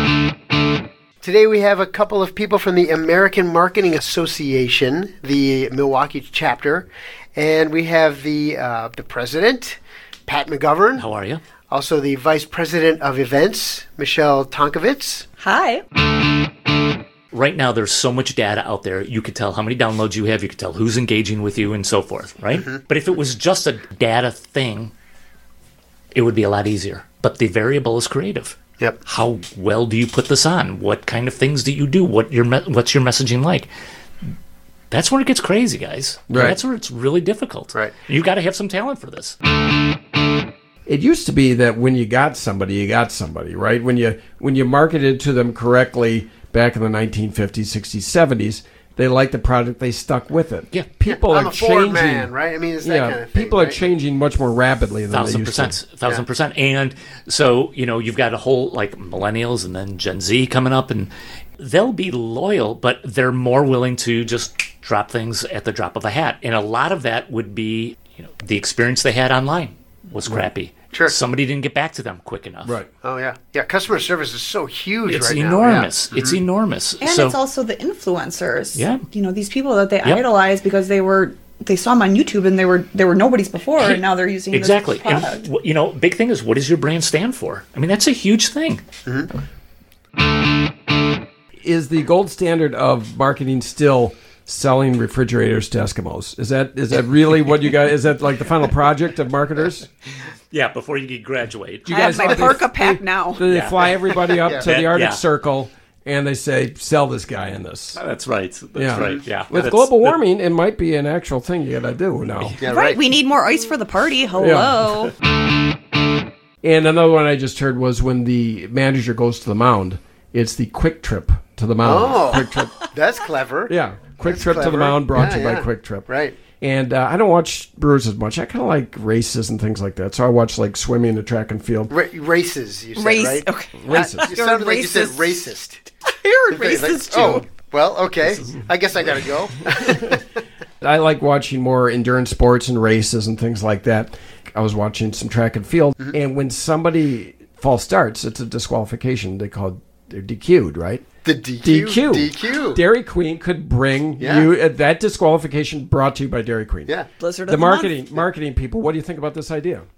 Today we have a couple of people from the American Marketing Association, the Milwaukee chapter, and we have the uh, the president, Pat McGovern. How are you? Also, the vice president of events, Michelle Tonkovitz. Hi. Right now, there's so much data out there. You could tell how many downloads you have, you could tell who's engaging with you, and so forth, right? But if it was just a data thing, it would be a lot easier. But the variable is creative. Yep. How well do you put this on? What kind of things do you do? What your me- what's your messaging like? That's where it gets crazy, guys. Right. That's where it's really difficult. Right. You got to have some talent for this. it used to be that when you got somebody, you got somebody, right? When you when you marketed to them correctly back in the 1950s, 60s, 70s, they liked the product, they stuck with it. Yeah. people I'm are a Ford changing. man, right? I mean, it's that yeah, kind of thing. people are right? changing much more rapidly than they thousand used percent, thousand percent. And so you know you've got a whole like millennials and then Gen Z coming up, and they'll be loyal, but they're more willing to just drop things at the drop of a hat. And a lot of that would be you know the experience they had online was crappy. Sure. somebody didn't get back to them quick enough. to. Right. Oh yeah, yeah. Customer service is so huge It's right enormous. It's enormous. And so it's also the influencers. Yeah. You know, these people that they Yep. idolize because they were they saw them on YouTube and they were they were nobody's before and now they're using exactly. this product. And wh- you know, big thing is what does your brand stand for? I mean, that's a huge thing. Is the gold standard of marketing still selling refrigerators to Eskimos? Is that is that really what you got? Is that like the final project of marketers? Yeah. Before you graduate, You I have guys- my they- parka pack now. They fly everybody up to the Yeah. Arctic Yeah. Oh, Circle and they say, "Sell this guy in this." that's right. That's Yeah. right. Yeah. With That's- global warming, it might be an actual thing you got to do now. now. Yeah, right. We need more ice for the party. Hello. And another one I just heard was when the manager goes to the mound, it's the quick trip to the mound. Oh. Quick trip. That's clever. Yeah. Quick That's trip to the clever. mound Yeah, brought to you by yeah. Quick Trip. Right. And uh, I don't watch Brewers as much. I kind of like races and things like that. So I watch like swimming and track and field. Ra- races, you said, Race. right? Okay. Races. You You're sounded like you said racist. racist. You're a Like, racist too. oh, well, okay. I guess I gotta go. I like watching more endurance sports and races and things like that. I was watching some track and field, Mm-hmm. and when somebody false starts, it's a disqualification. They call it, they're DQ'd, right? The DQ. DQ. DQ. Dairy Queen could bring Yeah. you uh, that disqualification brought to you by Dairy Queen. yeah. Blizzard The, of the, month. marketing marketing people, what do you think about this idea?